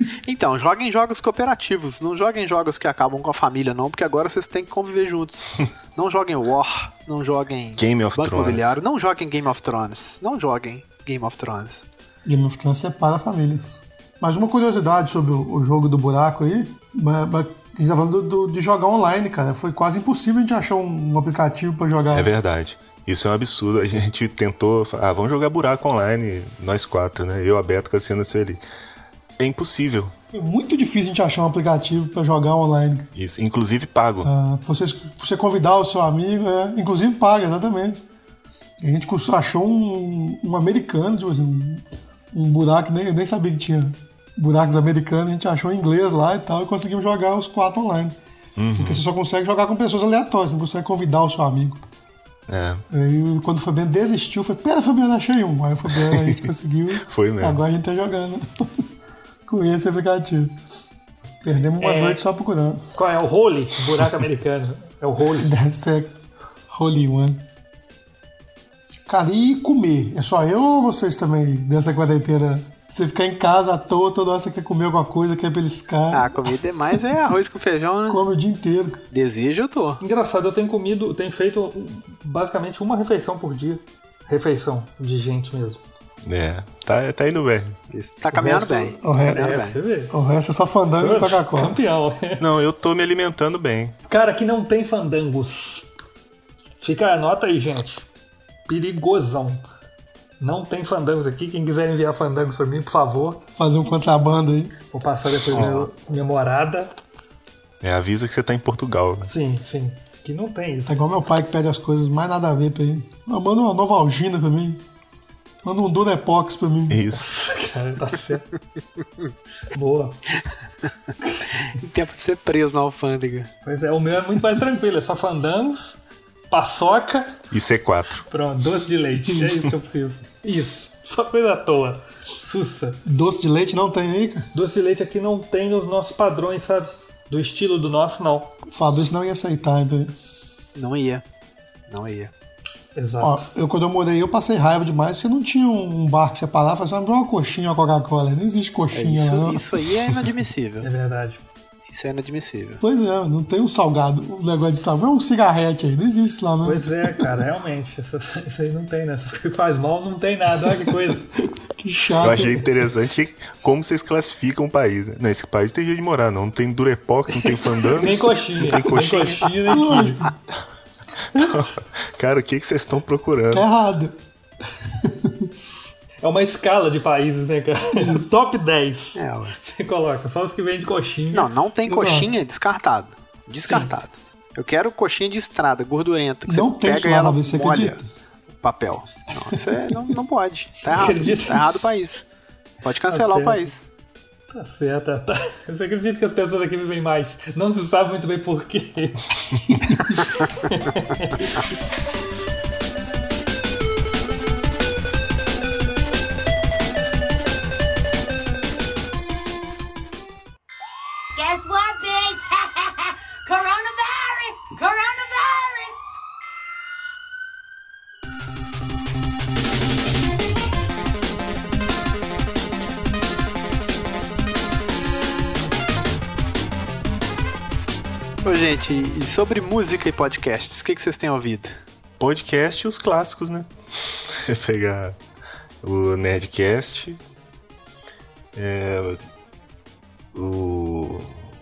Então, joguem jogos cooperativos. Não joguem jogos que acabam com a família, não, porque agora vocês têm que conviver juntos. não joguem War, não joguem Game of Banco Thrones. Imobiliário, não joguem Game of Thrones. Não joguem Game of Thrones. Game of Thrones separa famílias. Mas uma curiosidade sobre o, o jogo do buraco aí, ma- ma- a gente tá falando do- do- de jogar online, cara. Foi quase impossível a gente achar um, um aplicativo pra jogar. É verdade. Isso é um absurdo. A gente tentou. fa- Ah, vamos jogar buraco online, nós quatro, né? Eu, a Beto, Cassiano e a Sueli. É impossível. Foi muito difícil a gente achar um aplicativo pra jogar online. cara. Isso, inclusive pago. Ah, você, você convidar o seu amigo, é, inclusive paga, exatamente. A gente cus- achou um, um americano, tipo assim, um, um buraco, nem, eu nem sabia que tinha buracos americanos, a gente achou em inglês lá e tal, e conseguimos jogar os quatro online. Uhum. Porque você só consegue jogar com pessoas aleatórias, não consegue convidar o seu amigo. É, Aí quando o Fabiano desistiu, foi, pera Fabiano, achei um. Aí o Fabiano a gente conseguiu. Foi mesmo. Agora a gente tá jogando com esse aplicativo. Perdemos uma É. noite só procurando. Qual é o role? Buraco americano. É o role. Deve ser Holy One. Cara, e comer? É só eu ou vocês também, dessa quarentena? Você ficar em casa à toa, toda hora você quer comer alguma coisa, quer Ah, beliscar. a comida é mais é arroz com feijão, né? Come o dia inteiro. Desejo eu tô. Engraçado, eu tenho comido, tenho feito basicamente uma refeição por dia. Refeição de gente mesmo. É, tá, tá indo bem. Isso. Tá caminhando resto- bem. O Tá resto, caminhando É, pra bem. você vê. o resto é só fandango e Coca-Cola. Campeão. Não, eu tô me alimentando bem. Cara que não tem fandangos. Fica, anota aí, gente. Perigosão. Não tem fandangos aqui. Quem quiser enviar fandangos pra mim, por favor, Fazer um contrabando aí. vou passar depois minha, minha morada. É, avisa que você tá em Portugal. Sim, sim. Que não tem É isso. igual meu pai que pede as coisas mais nada a ver pra ele. Ah, manda uma nova algina pra mim. Manda um Durepox pra mim. Isso. Cara, tá certo. Boa. Tem tempo de ser preso na alfândega. Pois é, o meu é muito mais tranquilo. É só fandangos, paçoca, E C4. pronto, doce de leite. É isso que eu preciso. Isso. Só coisa à toa. Sussa. Doce de leite não tem aí, cara? Doce de leite aqui não tem os nossos padrões, sabe? Do estilo do nosso, não. O Fabrício não ia aceitar, hein, velho. Não ia. Não ia. Exato. Ó, eu quando eu morei, eu passei raiva demais, porque não tinha um bar que separava, falava assim, "Ah, me dá uma coxinha, uma Coca-Cola. Não existe É coxinha, isso, não. isso aí é inadmissível. É verdade. Isso é inadmissível. Pois é, não tem um salgado, um negócio de salgado, é um cigarrete aí, não existe lá, né? não. Pois é, cara, realmente. Isso, isso aí não tem, né? Isso que faz mal não tem nada, olha que coisa. é. Que Eu chato. achei interessante como vocês classificam o país. né? Não, esse país tem jeito de morar, não. Não tem durepox, não tem fandango. Nem coxinha. Não tem coxinha. Nem coxinha, nem queijo. Cara, o que, que vocês estão Tá procurando? errado. É uma escala de países, né, cara? Top 10. É, ué. Você coloca só os que vêm de coxinha. Não, não tem Exato. coxinha é descartado. Descartado. Eu quero coxinha de estrada, gordurenta, que Não você tem pega isso e lá, ela Fabrício, você molha acredita? o papel. Não, isso é, não, não pode. Tá errado. Acredita? Tá errado o país. Pode cancelar Tá o certo. país. Tá certo. Tá, tá. Você acredita que as pessoas aqui vivem mais? Não se sabe muito bem por quê. Guess what, bitch? Coronavirus! Coronavirus! Ô, gente, e sobre música e podcasts, o que, que vocês têm ouvido? Podcast e os clássicos, né? Pegar o Nerdcast, é, o